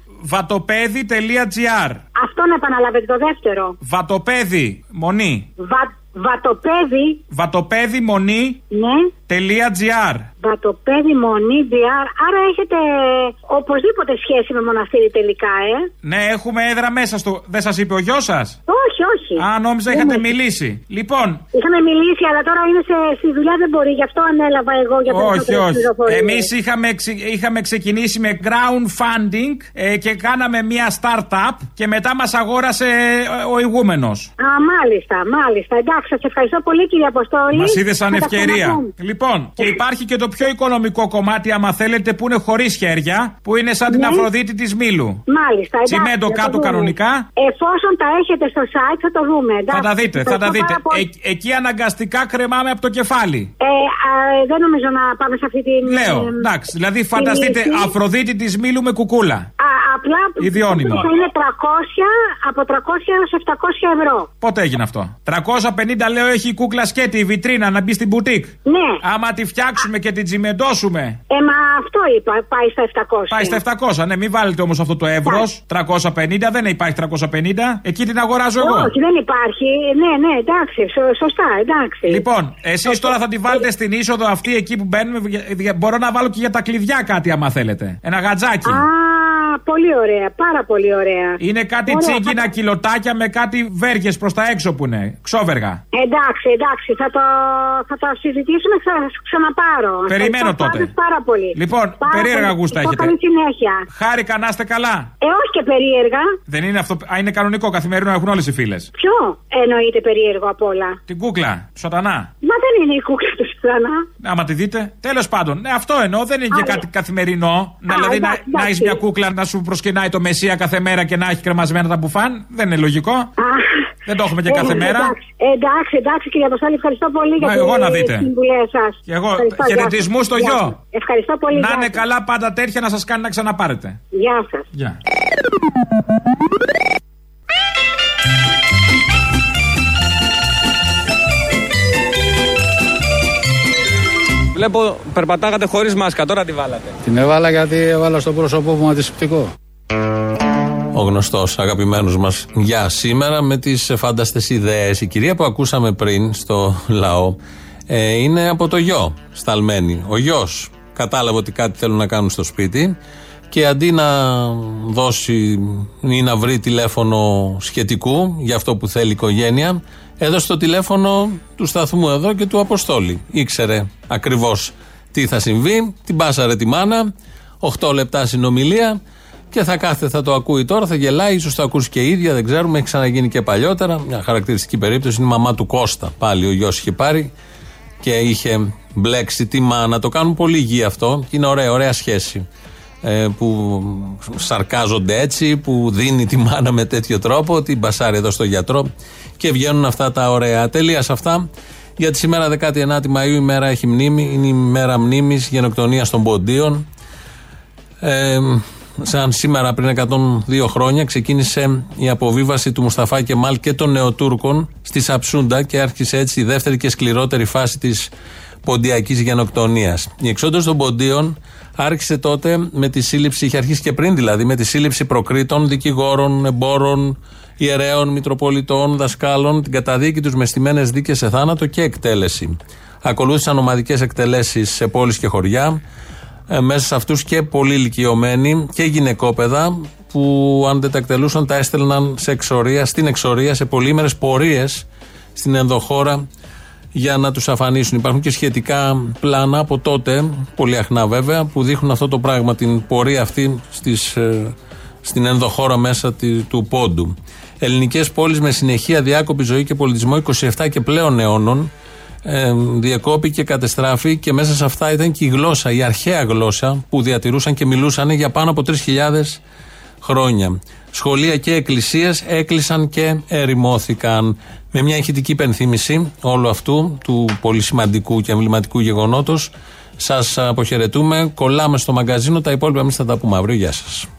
www.vatopedi.gr Αυτό να επαναλάβετε το δεύτερο. Βατοπέδι, μονή. Βα, βατοπέδι, Βατοπέδι, μονή. ναι. .gr. Βατοπέδι Μονή DR. Άρα έχετε οπωσδήποτε σχέση με μοναστήρι τελικά, ε. Ναι, έχουμε έδρα μέσα στο. Δεν σας είπε ο γιος σας; Όχι, όχι. Α, νόμιζα Δεν είχατε έχει. μιλήσει. Λοιπόν, Είχαμε μιλήσει, αλλά τώρα είναι σε, στη δουλειά, δεν μπορεί. Γι' αυτό ανέλαβα εγώ για όχι, περισσότερες όχι. πληροφορίες. Εμείς είχαμε, ξε- είχαμε ξεκινήσει με ground funding ε, και κάναμε μια startup και μετά μας αγόρασε ε, ο ηγούμενος. Α, μάλιστα, μάλιστα. Εντάξει, σας ευχαριστώ πολύ, κύριε Αποστόλη. Μας είδες σαν Θα τα ευκαιρία. ξαναπούμε. Λοιπόν, και υπάρχει και το πιο οικονομικό κομμάτι, άμα θέλετε, που είναι χωρίς χέρια, που είναι σαν την Ναι. Αφροδίτη της Μήλου. Μάλιστα, εντάξει. Τσιμέντο θα το κάτω δούμε. κανονικά. Εφόσον τα έχετε στο site, θα το δούμε. Εντάξει. Θα τα δείτε, θα τα Ευχαριστώ δείτε. πάρα πολύ. Ε- εκεί αναγκαστικά κρεμάμε από το κεφάλι. Ε, α, δεν νομίζω να πάμε σε αυτή την. Λέω, ε, εντάξει. Δηλαδή, φανταστείτε λύση. Αφροδίτη της Μήλου με κουκούλα. Α, απλά Ιδιώνυμο. θα είναι 300 από 300 έως 700 ευρώ. Πότε έγινε αυτό; 350 λέω έχει η κούκλα σκέτη, η βιτρίνα να μπει στην μπουτίκ. Ναι. Άμα τη φτιάξουμε και την τσιμεντώσουμε. Ε, μα αυτό είπα, πάει στα 700. Πάει στα 700. Ναι, μην βάλετε όμως αυτό το εύρος. 350, δεν υπάρχει 350. Εκεί την αγοράζω εγώ. Όχι, δεν υπάρχει. Ναι, ναι, εντάξει, σω- σωστά, εντάξει. Λοιπόν, εσείς τώρα θα τη βάλετε στην είσοδο αυτή εκεί που μπαίνουμε. για- για- Μπορώ να βάλω και για τα κλειδιά κάτι άμα θέλετε. Ένα γατζάκι. Α, πολύ ωραία, πάρα πολύ ωραία. Είναι κάτι Ωραία, τσίγκινα θα- κιλοτάκια με κάτι βέργες προς τα έξω που είναι. Ξόβεργα. Εντάξει, εντάξει, θα το, θα το συζητήσουμε, θα σας ξαναπάρω. Περιμένω Ευχαριστώ τότε. πάντως Πάρα πολύ. Λοιπόν, Πάρα περίεργα πολύ. γούστα Ευχαριστώ, έχετε. Καλή συνέχεια. Χάρηκα να είστε καλά. Ε, όχι και περίεργα. Δεν είναι αυτό. Α, είναι κανονικό καθημερινό, έχουν όλες οι φίλες. Ποιο εννοείται περίεργο απ' όλα; Την κούκλα, του σατανά. Μα δεν είναι η κούκλα του Σιτρανά. Άμα τη δείτε. Τέλος πάντων, ναι, αυτό εννοώ. Δεν είναι και κάτι καθημερινό. Να, δηλαδή να, εντάξει, να έχεις εντάξει. μια κούκλα να σου προσκυνάει το μεσία κάθε μέρα και να έχει κρεμασμένα τα μπουφάν. Δεν είναι λογικό. Δεν το έχουμε και Ε, κάθε μέρα. Εντάξει, εντάξει, εντάξει κύριε Αποστόλη, ευχαριστώ πολύ για Μα, τις εγώ να δείτε. συμβουλές σας. Και εγώ Ευχαριστώ, γεια χαιρετισμού σας. στο Γεια γιο. σας. Ευχαριστώ πολύ. Να γεια είναι σας. καλά πάντα τέτοια να σας κάνει να ξαναπάρετε. Γεια σας. Βλέπω περπατάγατε χωρίς μάσκα, τώρα τη βάλατε. Την έβαλα γιατί έβαλα στο πρόσωπό μου αντισηπτικό. Ο γνωστός αγαπημένος μας για σήμερα με τις φάνταστες ιδέες. Η κυρία που ακούσαμε πριν στο λαό ε, είναι από το γιο, σταλμένη. Ο γιος κατάλαβε ότι κάτι θέλουν να κάνουν στο σπίτι και αντί να δώσει ή να βρει τηλέφωνο σχετικού για αυτό που θέλει η οικογένεια, έδωσε το τηλέφωνο του σταθμού εδώ και του Αποστόλη. Ήξερε ακριβώς τι θα συμβεί, την πάσαρε τη μάνα, 8 λεπτά συνομιλία και θα κάθεται, θα το ακούει τώρα, θα γελάει, ίσως το ακούσει και η ίδια, δεν ξέρουμε, έχει ξαναγίνει και παλιότερα. Μια χαρακτηριστική περίπτωση είναι η μαμά του Κώστα. Πάλι ο γιος είχε πάρει και είχε μπλέξει τη μάνα. Το κάνουν πολύ υγιή αυτό και είναι ωραία, ωραία σχέση. Ε, που σαρκάζονται έτσι, που δίνει τη μάνα με τέτοιο τρόπο, την μπασάρει εδώ στο γιατρό και βγαίνουν αυτά τα ωραία. Τελείας σε αυτά. Γιατί σήμερα 19η Μαΐου η μέρα έχει μνήμη, είναι η μέρα μνήμης γενοκτονίας των ποντίων. Ε, σαν σήμερα πριν 102 χρόνια ξεκίνησε η αποβίβαση του Μουσταφά Κεμάλ και των Νεοτούρκων στη Σαψούντα και άρχισε έτσι η δεύτερη και σκληρότερη φάση της ποντιακής γενοκτονίας. Η εξόντωση των ποντίων άρχισε τότε με τη σύλληψη, είχε αρχίσει και πριν δηλαδή, με τη σύλληψη προκρήτων, δικηγόρων, εμπόρων, ιερέων, μητροπολιτών, δασκάλων, την καταδίκη τους με στιμένες δίκες σε θάνατο και εκτέλεση. Ακολούθησαν ομαδικές εκτελέσεις σε πόλεις και χωριά, ε, μέσα σε αυτούς και πολύ ηλικιωμένοι και γυναικόπαιδα που αν δεν τα εκτελούσαν τα έστελναν σε εξορία, στην εξορία, σε πολύμερες πορείες στην ενδοχώρα για να τους αφανίσουν. Υπάρχουν και σχετικά πλάνα από τότε, πολύ αχνά βέβαια, που δείχνουν αυτό το πράγμα, την πορεία αυτή στις, ε, στην ενδοχώρα μέσα τη- του πόντου. Ελληνικές πόλεις με συνεχεία διάκοπη ζωή και πολιτισμό 27 και πλέον αιώνων. Ε, διεκόπηκε, κατεστράφη και μέσα σε αυτά ήταν και η γλώσσα, η αρχαία γλώσσα που διατηρούσαν και μιλούσαν για πάνω από 3.000 χρόνια. Σχολεία και εκκλησίες έκλεισαν και ερημώθηκαν. Με μια ηχητική υπενθύμηση όλου αυτού του πολύ σημαντικού και εμβληματικού γεγονότος, σας αποχαιρετούμε. Κολλάμε στο μαγκαζίνο. Τα υπόλοιπα εμείς θα τα πούμε αύριο. Γεια σας.